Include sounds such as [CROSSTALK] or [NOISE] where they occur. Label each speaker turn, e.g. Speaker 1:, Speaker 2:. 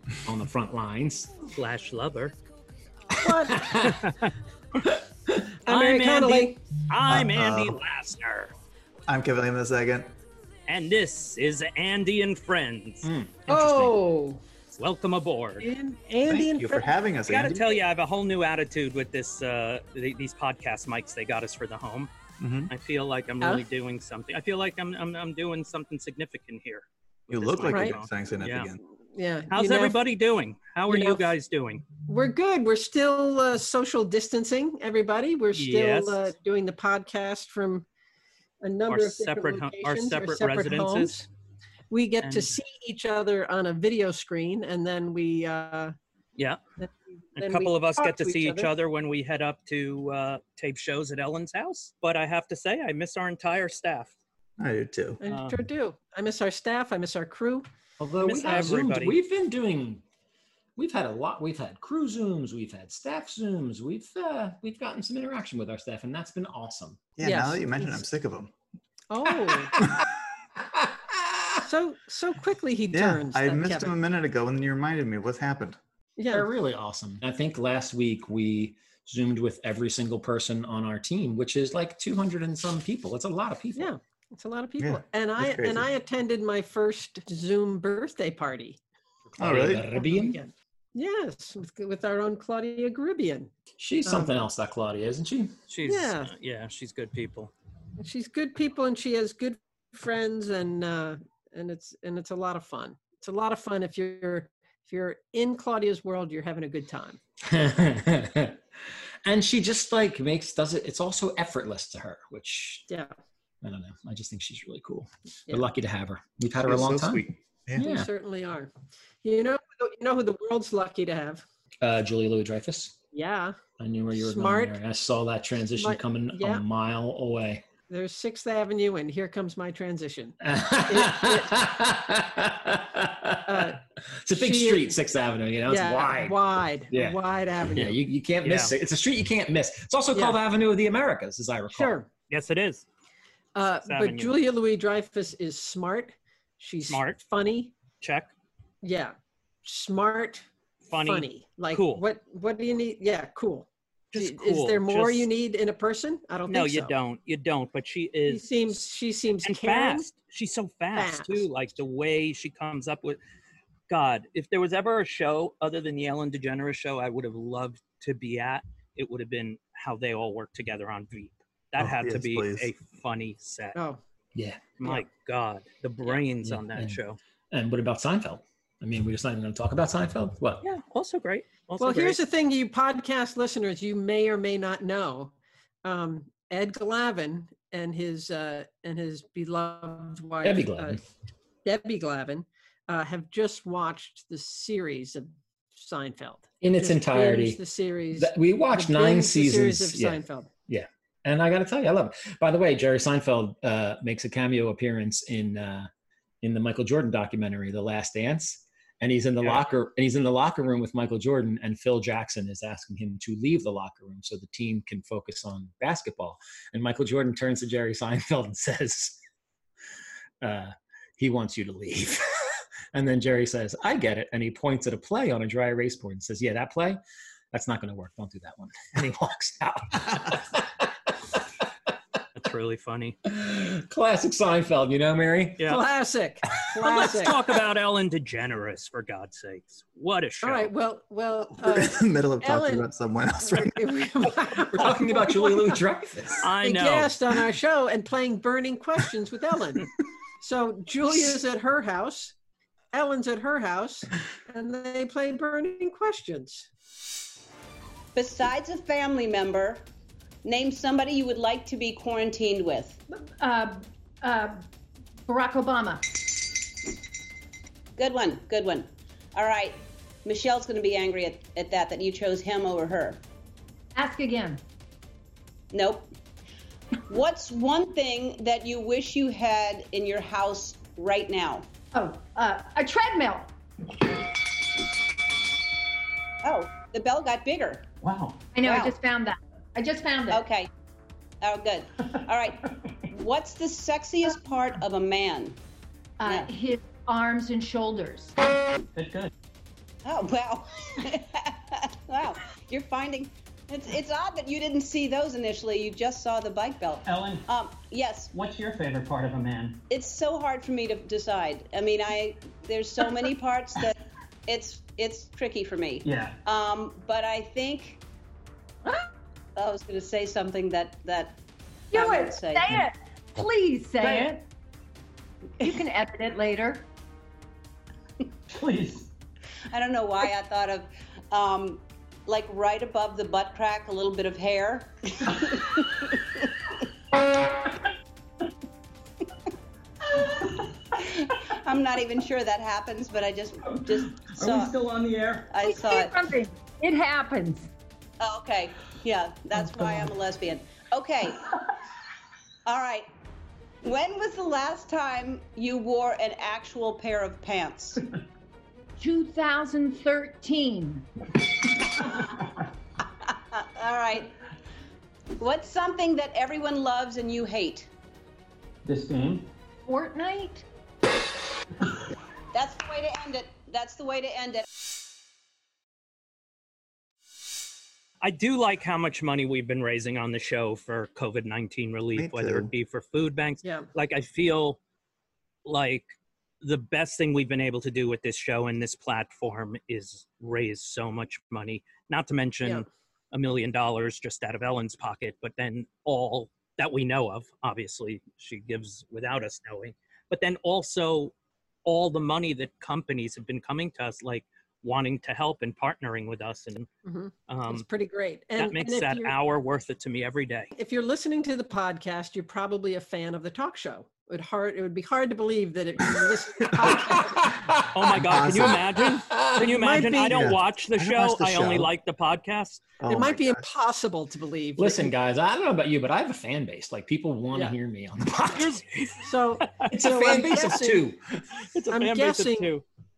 Speaker 1: on the front lines.
Speaker 2: Flash lover. [LAUGHS]
Speaker 3: I'm Mary Connolly.
Speaker 2: I'm
Speaker 4: Uh-oh.
Speaker 2: Andy Lasner,
Speaker 4: I'm Kevin Lehman II.
Speaker 2: and this is Andy and Friends.
Speaker 1: Hmm, interesting.
Speaker 3: Oh,
Speaker 2: Welcome aboard.
Speaker 3: and
Speaker 4: Thank
Speaker 3: Andy and
Speaker 4: you for
Speaker 3: Fred.
Speaker 4: having us,
Speaker 2: I gotta
Speaker 4: Andy.
Speaker 2: tell you, I have a whole new attitude with this uh, th- these podcast mics they got us for the home.
Speaker 4: Mhm.
Speaker 2: I feel like I'm really doing something. I feel like I'm I'm, I'm doing something significant here.
Speaker 4: You
Speaker 2: This
Speaker 4: look like
Speaker 3: Right.
Speaker 4: you're doing something significant.
Speaker 3: yeah.
Speaker 2: How's
Speaker 3: you know,
Speaker 2: everybody doing? How are
Speaker 3: you
Speaker 2: you,
Speaker 3: know-
Speaker 2: guys doing?
Speaker 3: We're good. We're still uh, social distancing, everybody. We're still
Speaker 2: Yes.
Speaker 3: uh, doing the podcast from a
Speaker 2: Our
Speaker 3: number of different
Speaker 2: separate ho-
Speaker 3: locations,
Speaker 2: our separate,
Speaker 3: homes.
Speaker 2: residences.
Speaker 3: We get to
Speaker 2: And-
Speaker 3: see each other on a video screen, and then we uh,
Speaker 2: Yeah.
Speaker 3: then we-
Speaker 2: A
Speaker 3: then
Speaker 2: couple
Speaker 3: we
Speaker 2: of us
Speaker 3: talk
Speaker 2: get to
Speaker 3: to each
Speaker 2: see each
Speaker 3: other.
Speaker 2: other when we head up to uh, tape shows at Ellen's house. But I have to say, I miss our entire staff.
Speaker 4: I do too.
Speaker 3: I
Speaker 2: Um,
Speaker 3: sure do. I miss our staff. I miss our
Speaker 2: [LAUGHS]
Speaker 3: crew.
Speaker 1: Although we
Speaker 2: Miss
Speaker 1: have Zoomed,
Speaker 2: everybody.
Speaker 1: we've been doing, we've had a lot. We've had crew Zooms, we've had staff Zooms, we've uh, we've gotten some interaction with our staff, and that's been awesome.
Speaker 4: Yeah, now
Speaker 3: Yes.
Speaker 4: that you mention it, I'm sick
Speaker 3: [LAUGHS]
Speaker 4: of them.
Speaker 3: Oh, so so quickly he
Speaker 4: Yeah,
Speaker 3: turns.
Speaker 4: I
Speaker 3: uh,
Speaker 4: missed
Speaker 3: Kevin.
Speaker 4: him a minute ago and then you reminded me what's happened.
Speaker 1: They're
Speaker 3: Yeah,
Speaker 1: really awesome. I think last week we zoomed with every single person on our team, which is like 200 and some people. It's a lot of people.
Speaker 3: yeah. It's a lot of people.
Speaker 4: Yeah,
Speaker 3: and I
Speaker 4: crazy.
Speaker 3: and I attended my first Zoom birthday party.
Speaker 4: Oh, really?
Speaker 1: Claudia
Speaker 3: over the
Speaker 1: Caribbean.
Speaker 3: weekend. Yes, with, with our own Claudia Caribbean.
Speaker 1: She's
Speaker 3: Um,
Speaker 1: something else, that Claudia, isn't she?
Speaker 2: She's
Speaker 3: Yeah.
Speaker 2: yeah, yeah she's good people.
Speaker 3: She's good people and she has good friends and uh, and it's and it's a lot of fun. It's a lot of fun if you're if you're in Claudia's world, you're having a good time.
Speaker 1: [LAUGHS] and she just like makes does it. It's also effortless to her, which
Speaker 3: Yeah.
Speaker 1: I don't know. I just think she's really cool.
Speaker 3: Yeah.
Speaker 1: We're lucky to have her. We've had her a
Speaker 4: You're
Speaker 1: long
Speaker 4: so
Speaker 1: time.
Speaker 4: sweet. Yeah.
Speaker 3: You
Speaker 1: Yeah.
Speaker 3: certainly are. You know you know who the world's lucky to have.
Speaker 1: Uh, Julie Louis Dreyfus.
Speaker 3: Yeah.
Speaker 1: I knew where you were
Speaker 3: Smart.
Speaker 1: going there. I saw that transition
Speaker 3: Smart.
Speaker 1: coming
Speaker 3: Yeah.
Speaker 1: a mile away.
Speaker 3: There's Sixth Avenue and here comes my transition.
Speaker 1: [LAUGHS] it's a big
Speaker 3: Uh, she-
Speaker 1: street, Sixth Avenue. You know, it's wide.
Speaker 3: Wide.
Speaker 1: Yeah.
Speaker 3: Wide
Speaker 1: [LAUGHS]
Speaker 3: avenue.
Speaker 1: Yeah, you, you can't miss it. It's a street you can't miss. It's also
Speaker 3: Yeah.
Speaker 1: called Avenue of the Americas, as I recall.
Speaker 3: sure.
Speaker 2: Yes, it is.
Speaker 3: Uh,
Speaker 2: Sixth
Speaker 3: but
Speaker 2: Avenue.
Speaker 3: Julia Louis Dreyfus is smart. She's
Speaker 2: Smart.
Speaker 3: funny.
Speaker 2: Check.
Speaker 3: Yeah, smart, funny.
Speaker 2: Funny.
Speaker 3: Like
Speaker 2: Cool.
Speaker 3: what? What do you need? Yeah, cool.
Speaker 2: Just
Speaker 3: I-
Speaker 2: cool.
Speaker 3: Is there more you
Speaker 2: Just-
Speaker 3: need in a person? I don't
Speaker 2: No,
Speaker 3: think so.
Speaker 2: you don't. You don't. But she
Speaker 3: She
Speaker 2: is
Speaker 3: seems. She seems
Speaker 2: and
Speaker 3: caring.
Speaker 2: fast. She's so fast, too.
Speaker 3: Fast.
Speaker 2: Like the way she comes up with. God, if there was ever a show other than the Ellen DeGeneres show, I would have loved to be at. It would have been how they all work together on Veep. That
Speaker 4: Oh,
Speaker 2: had to
Speaker 4: yes,
Speaker 2: be
Speaker 4: please.
Speaker 2: a funny set.
Speaker 3: Oh,
Speaker 1: Yeah.
Speaker 2: My God, the brains
Speaker 1: Yeah,
Speaker 2: on that
Speaker 1: and-
Speaker 2: show.
Speaker 1: And what about Seinfeld? I mean, we're just not even going to talk about Seinfeld. What?
Speaker 2: Yeah, also great. Also
Speaker 3: well,
Speaker 2: great.
Speaker 3: here's the thing, you podcast listeners, you may or may not know, um, Ed Glavin and his uh, and his beloved wife
Speaker 1: Debbie
Speaker 3: uh,
Speaker 1: Glavin.
Speaker 3: Debbie Glavin uh, have just watched the series of Seinfeld.
Speaker 1: in its
Speaker 3: Just binged
Speaker 1: entirety.
Speaker 3: The series.
Speaker 1: That- we watched
Speaker 3: the
Speaker 1: nine
Speaker 3: binged the
Speaker 1: seasons.
Speaker 3: Series of
Speaker 1: yeah.
Speaker 3: Seinfeld.
Speaker 1: And I got to tell you, I love it. By the way, Jerry Seinfeld uh, makes a cameo appearance in uh, in the Michael Jordan documentary, The Last Dance, and he's in the
Speaker 2: Yeah.
Speaker 1: locker and he's in the locker room with Michael Jordan, and Phil Jackson is asking him to leave the locker room so the team can focus on basketball. And Michael Jordan turns to Jerry Seinfeld and [LAUGHS] says, uh, "He wants you to leave." [LAUGHS] and then Jerry says, "I get it," and he points at a play on a dry erase board and says, "Yeah, that play." That's not going to work. Don't do that one. And he walks out. [LAUGHS]
Speaker 2: That's really funny.
Speaker 1: Classic Seinfeld, you know, Mary?
Speaker 2: Yeah.
Speaker 3: Classic.
Speaker 2: But [LAUGHS] let's
Speaker 3: Classic.
Speaker 2: talk about Ellen DeGeneres, for God's sakes. What a show.
Speaker 3: All right. Well,
Speaker 2: [LAUGHS]
Speaker 3: well,
Speaker 4: We're
Speaker 3: uh,
Speaker 4: [LAUGHS] in the middle of talking
Speaker 3: Ellen-
Speaker 4: about someone else
Speaker 3: [LAUGHS]
Speaker 4: right
Speaker 1: We're talking
Speaker 2: [LAUGHS]
Speaker 1: about Julie Louis Dreyfus.
Speaker 2: I
Speaker 3: the
Speaker 2: know.
Speaker 3: guest on our show and playing burning questions
Speaker 2: [LAUGHS]
Speaker 3: with Ellen. so Julia's at her house, Ellen's at her house, and they play burning questions.
Speaker 5: Besides a family member, name somebody you would like to be quarantined with.
Speaker 6: Uh, uh, Barack Obama.
Speaker 5: Good one, good one. All right, Michelle's going to be angry at, at that, that you chose him over her.
Speaker 6: Ask again.
Speaker 5: Nope. What's one thing that you wish you had in your house right now?
Speaker 6: Oh, uh, a treadmill.
Speaker 5: Oh, the bell got bigger.
Speaker 4: Wow.
Speaker 6: I know.
Speaker 5: Wow.
Speaker 6: I just found that. I just found it.
Speaker 5: Okay. Oh, good. All right. What's the sexiest part of a man?
Speaker 6: Uh,
Speaker 5: Yeah.
Speaker 6: His arms and shoulders.
Speaker 2: Good, good.
Speaker 5: Oh, wow. [LAUGHS] wow. You're finding it's, it's odd that you didn't see those initially. You just saw the bike belt.
Speaker 2: Ellen,
Speaker 5: Um, yes,
Speaker 2: what's your favorite part of a man?
Speaker 5: it's so hard for me to decide. I mean, I there's so many parts that it's it's tricky for me.
Speaker 2: Yeah.
Speaker 5: Um, but I think I was going to say something that that I
Speaker 6: Do
Speaker 5: would
Speaker 6: it. Say
Speaker 5: say.
Speaker 6: it. Please say
Speaker 2: Say
Speaker 6: it. You can edit it later.
Speaker 2: Please.
Speaker 5: I don't know why I thought of um, like right above the butt crack, a little bit of hair. [LAUGHS] I'm not even sure that happens, but I just just saw it.
Speaker 2: on the air?
Speaker 5: I
Speaker 6: We
Speaker 5: saw
Speaker 6: see
Speaker 5: it.
Speaker 6: something. It happens.
Speaker 5: Oh, okay, yeah, that's why I'm a lesbian. Okay, all right. When was the last time you wore an actual pair of pants?
Speaker 6: 2013.
Speaker 5: Uh, All right. What's something that everyone loves and you hate?
Speaker 2: This game?
Speaker 6: Fortnite.
Speaker 5: That's the way to end it. That's the way to end it.
Speaker 2: I do like how much money we've been raising on the show for COVID 19
Speaker 4: Me
Speaker 2: relief, whether
Speaker 4: too.
Speaker 2: it be for food banks.
Speaker 3: Yeah.
Speaker 2: Like, I feel like the best thing we've been able to do with this show and this platform is raise so much money, not to
Speaker 3: Yeah.
Speaker 2: mention a million dollars just out of Ellen's pocket, but then all that we know of. Obviously, she gives without us knowing. But then also all the money that companies have been coming to us, like wanting to help and partnering with us. And
Speaker 3: Mhm.
Speaker 2: um,
Speaker 3: it's pretty great. And,
Speaker 2: that makes
Speaker 3: and if
Speaker 2: that
Speaker 3: you're-
Speaker 2: hour worth it to me every day.
Speaker 3: if you're listening to the podcast, you're probably a fan of the talk show. It would hard it would be hard to believe that it you listen
Speaker 1: [LAUGHS]
Speaker 3: to the podcast.
Speaker 4: oh
Speaker 2: Oh my God, can you
Speaker 4: Awesome.
Speaker 2: imagine? Can you
Speaker 3: It might
Speaker 2: imagine?
Speaker 3: be-
Speaker 2: I don't
Speaker 4: Yeah.
Speaker 2: watch the
Speaker 4: I don't
Speaker 2: show,
Speaker 4: watch the
Speaker 2: I only
Speaker 4: show.
Speaker 2: like the podcast.
Speaker 3: it
Speaker 4: Oh my
Speaker 3: might be
Speaker 4: God.
Speaker 3: impossible to believe. that
Speaker 1: [LAUGHS] Listen,
Speaker 3: you-
Speaker 1: guys, I don't know about you, but I have a fan base. Like people want to
Speaker 3: Yeah.
Speaker 1: hear me on the [LAUGHS] podcast.
Speaker 2: Here's-
Speaker 3: so
Speaker 1: It's a
Speaker 3: so
Speaker 1: fan
Speaker 3: I'm
Speaker 1: base of
Speaker 3: guessing-
Speaker 1: two.
Speaker 2: It's a
Speaker 3: I'm
Speaker 2: fan base
Speaker 3: guessing-
Speaker 2: of two.